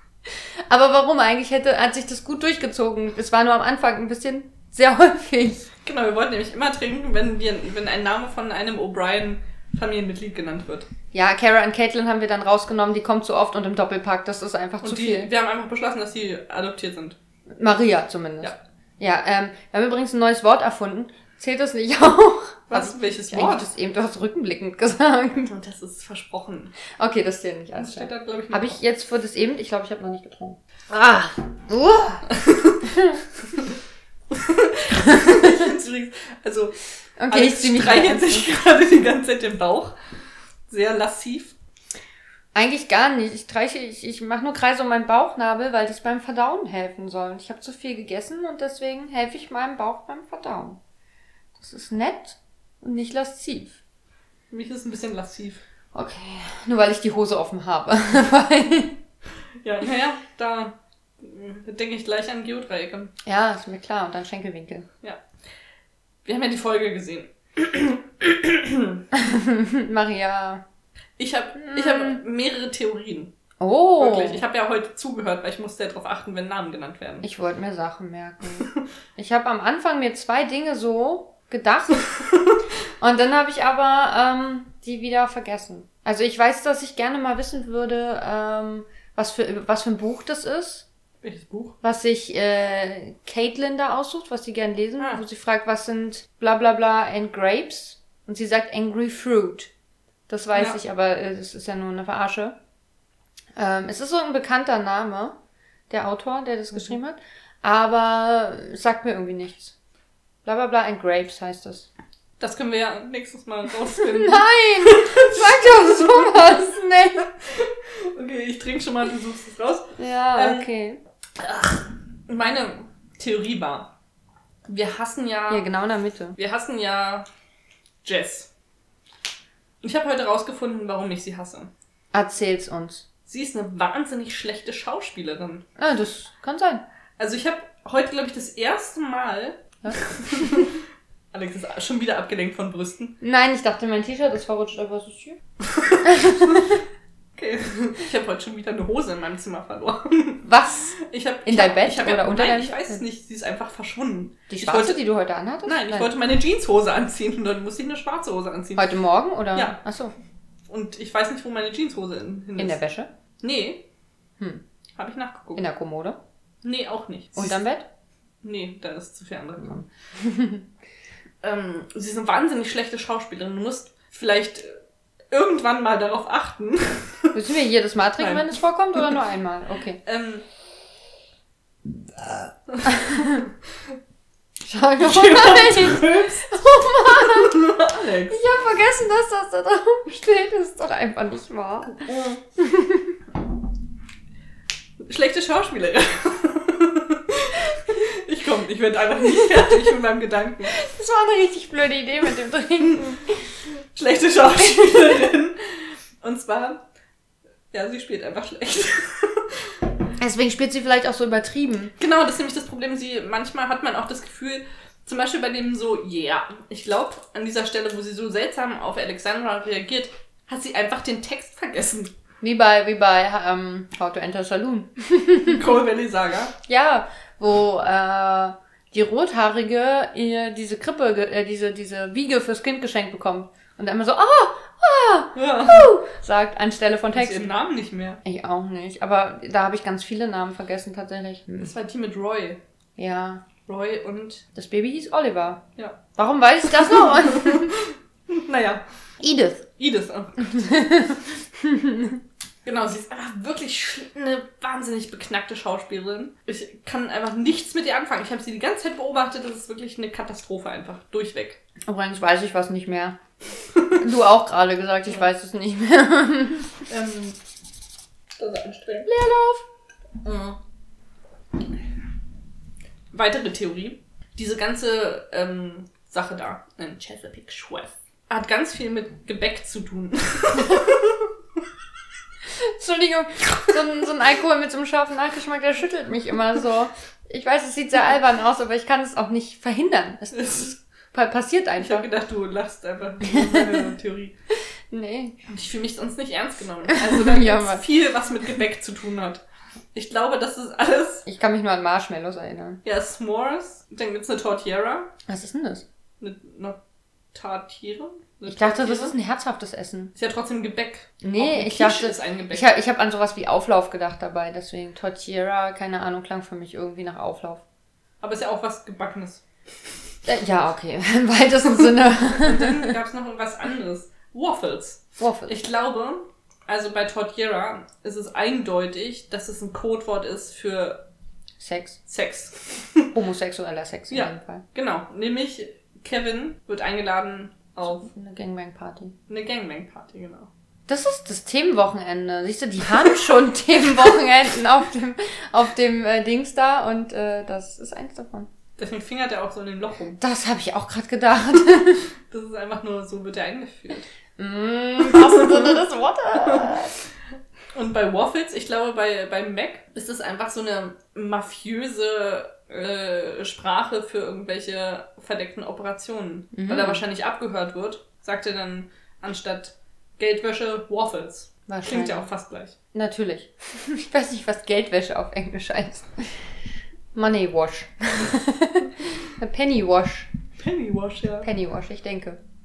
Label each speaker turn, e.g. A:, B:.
A: Aber warum eigentlich hätte, hat sich das gut durchgezogen? Es war nur am Anfang ein bisschen sehr häufig.
B: Genau, wir wollten nämlich immer trinken, wenn, wir, wenn ein Name von einem O'Brien-Familienmitglied genannt wird.
A: Ja, Kara und Caitlin haben wir dann rausgenommen, die kommt zu oft und im Doppelpack, das ist einfach
B: Und
A: zu
B: die,
A: viel.
B: wir haben einfach beschlossen, dass sie adoptiert sind.
A: Maria zumindest.
B: Ja.
A: Ja, ähm, wir haben übrigens ein neues Wort erfunden. Zählt das nicht auch?
B: Was?
A: Hab
B: Also, Welches
A: ich Eigentlich
B: Wort?
A: das eben, du hast rückenblickend gesagt.
B: Und das ist versprochen.
A: Okay, das zählt nicht.
B: Das
A: alles
B: steht
A: klar.
B: da, glaube ich,
A: Habe
B: nicht
A: ich jetzt für das eben? Ich glaube, ich habe noch nicht getrunken.
B: drauf. Ah!
A: Uh,
B: Ich find's übrigens- also,
A: okay, ich
B: Alex
A: zieh mich
B: streichelt
A: rein.
B: sich gerade die ganze Zeit den Bauch. Sehr lassiv.
A: Eigentlich gar nicht. Ich streiche, ich, ich mache nur Kreise um meinen Bauchnabel, weil das beim Verdauen helfen soll. Und Ich habe zu viel gegessen und deswegen helfe ich meinem Bauch beim Verdauen. Das ist nett und nicht lasziv.
B: Mich ist ein bisschen lassiv.
A: Okay, nur weil ich die Hose offen habe. Weil-
B: Ja, naja, da äh, denke ich gleich an Geodreiecke.
A: ja, ist mir klar. Und dann Schenkelwinkel.
B: Ja. Wir haben ja die Folge gesehen.
A: Maria.
B: Ich habe ich hab mehrere Theorien.
A: Mm. Oh,
B: Wirklich. Ich habe ja heute zugehört, weil ich musste ja darauf achten, wenn Namen genannt werden.
A: ich wollte mir Sachen merken. Ich habe am Anfang mir zwei Dinge so gedacht und dann habe ich aber ähm, die wieder vergessen. Also ich weiß, dass ich gerne mal wissen würde, ähm, was, für, was für ein Buch das ist.
B: Welches Buch?
A: Was sich äh, Caitlin da aussucht, was sie gerne lesen,
B: Ah.
A: wo sie fragt, was sind bla bla bla and Grapes. Und sie sagt Angry Fruit. Das weiß
B: Ja.
A: ich, aber äh, es ist ja nur eine Verarsche. Ähm, es ist so ein bekannter Name, der Autor, der
B: Mhm.
A: das geschrieben hat, aber es sagt mir irgendwie nichts. Bla bla bla and Grapes heißt das.
B: Das können wir ja nächstes Mal rausfinden.
A: Nein! Sag doch sowas nicht!
B: okay, ich trinke schon mal, du suchst es raus.
A: Ja,
B: Ähm,
A: okay.
B: Meine Theorie war, wir hassen ja,
A: Hier, genau in der Mitte.
B: wir hassen ja Jess. Ich habe heute rausgefunden, warum ich sie hasse.
A: Erzähl's uns.
B: Sie ist eine wahnsinnig schlechte Schauspielerin.
A: Ah, das kann sein.
B: Also ich habe heute, glaube ich, das erste Mal. Alex ist schon wieder abgelenkt von Brüsten.
A: Nein, ich dachte, mein T-Shirt ist verrutscht, aber es ist schön.
B: Okay. Ich habe heute schon wieder eine Hose in meinem Zimmer verloren.
A: Was?
B: Ich hab,
A: In
B: ich
A: dein
B: hab-
A: Bett
B: ich hab,
A: oder
B: ja-
A: unter
B: Nein,
A: deinem
B: ich weiß es
A: Bett?
B: nicht. Sie ist einfach verschwunden.
A: Die
B: Ich
A: schwarze,
B: wollte-
A: die du heute anhattest?
B: Nein, ich wollte meine Jeanshose anziehen und dann musste ich eine schwarze Hose anziehen.
A: Heute Morgen oder?
B: Ja.
A: Ach so.
B: Und ich weiß nicht, wo meine Jeanshose hin, hin
A: In
B: ist.
A: der Wäsche?
B: Nee.
A: Hm.
B: Habe ich nachgeguckt.
A: In der Kommode?
B: nee, auch nicht. Sie ist-
A: Unterm Bett?
B: Nee, da ist zu viel andere gekommen. ähm, sie ist eine wahnsinnig schlechte Schauspielerin. Du musst vielleicht äh, irgendwann mal darauf achten.
A: Müssen wir jedes Mal trinken,
B: Nein.
A: wenn es vorkommt oder nur einmal? Okay.
B: Ähm,
A: Schau ich mal rein.
B: Alex.
A: Ich habe vergessen, dass das da drauf steht. Das ist doch einfach nicht wahr.
B: Schlechte Schauspielerin. ich komme, ich werde einfach nicht fertig mit meinem Gedanken.
A: Das war eine richtig blöde Idee mit dem Trinken.
B: Schlechte Schauspielerin. Und zwar, ja, sie spielt einfach schlecht.
A: Deswegen spielt sie vielleicht auch so übertrieben.
B: Genau, das ist nämlich das Problem. Sie, manchmal hat man auch das Gefühl, zum Beispiel bei dem so, yeah. Ich glaube, an dieser Stelle, wo sie so seltsam auf Alexandra reagiert, hat sie einfach den Text vergessen.
A: Wie bei, wie bei ähm, How to Enter Saloon.
B: Cole Valley Saga.
A: Ja, wo äh, die Rothaarige ihr diese Krippe, ge- äh, diese, diese Wiege fürs Kind geschenkt bekommt. Und dann immer so, ah,
B: Ja.
A: sagt anstelle von
B: Ich ihren
A: Texten.
B: Namen nicht mehr.
A: Ich auch nicht. Aber da habe ich ganz viele Namen vergessen tatsächlich.
B: Das war die mit Roy.
A: Ja,
B: Roy und,
A: das Baby hieß Oliver.
B: ja.
A: Warum weiß ich das noch?
B: Naja,
A: Edith.
B: Edith. Oh Gott. genau, sie ist einfach wirklich sch- eine wahnsinnig beknackte Schauspielerin. Ich kann einfach nichts mit ihr anfangen. Ich habe sie die ganze Zeit beobachtet. Das ist wirklich eine Katastrophe einfach. Durchweg.
A: Übrigens weiß ich was nicht mehr. Du auch gerade gesagt, ich weiß es nicht mehr.
B: Ähm, das ist anstrengend.
A: Leerlauf.
B: Mhm. Weitere Theorie. Diese ganze ähm, Sache da, in Chesapeake Schweff, hat ganz viel mit Gebäck zu tun.
A: Entschuldigung, so ein, so ein Alkohol mit so einem scharfen Nachgeschmack, der schüttelt mich immer so. Ich weiß, es sieht sehr albern aus, aber ich kann es auch nicht verhindern. Es
B: ich
A: pa- passiert einfach.
B: habe gedacht, du lachst einfach über meine Theorie.
A: Nee.
B: Und ich fühle mich sonst nicht ernst genommen. Also da
A: Ja,
B: ist
A: Mann.
B: viel, was mit Gebäck zu tun hat. Ich glaube, das ist alles.
A: Ich kann mich nur an Marshmallows erinnern.
B: Ja, S'mores, dann gibt's eine Tortiera,
A: Was ist denn das?
B: eine, eine Tartiere. Eine
A: Ich dachte, das
B: Tortiere.
A: ist ein herzhaftes Essen.
B: Ist ja trotzdem Gebäck.
A: Nee,
B: Auch ein
A: ich
B: Quiche
A: dachte-
B: ist ein Gebäck.
A: Ich habe ich hab an sowas wie Auflauf gedacht dabei, deswegen Tortilla, keine Ahnung, klang für mich irgendwie nach Auflauf.
B: Aber ist ja auch was Gebackenes.
A: Äh, ja, okay, im weitesten Sinne.
B: Und dann gab's noch was anderes. Waffles.
A: Waffle.
B: Ich glaube, also bei Tortiera ist es eindeutig, dass es ein Codewort ist für
A: Sex.
B: Sex.
A: Homosexueller Sex in
B: Ja.
A: jedem Fall.
B: genau, nämlich Kevin wird eingeladen auf
A: Eine Gangbang-Party.
B: eine Gangbang-Party, genau.
A: Das ist das Themenwochenende. Siehst du, die haben schon Themenwochenenden auf dem, auf dem äh, Dings da und äh, das ist eins davon.
B: Deswegen fingert er auch so in dem Loch rum.
A: Das habe ich auch gerade gedacht.
B: Das ist einfach nur, so wird er eingeführt.
A: Mm, passend Sinne des Wortes.
B: Und bei Waffles, ich glaube, bei, bei Mac ist es einfach so eine mafiöse äh, Sprache für irgendwelche verdeckten Operationen.
A: Mhm.
B: Weil er wahrscheinlich abgehört wird, sagt er dann anstatt Geldwäsche Waffles. Klingt ja auch fast gleich.
A: Natürlich. Ich weiß nicht, was Geldwäsche auf Englisch heißt. Money Wash. Penny Wash.
B: Pennywash, ja.
A: Penny Wash, ich denke.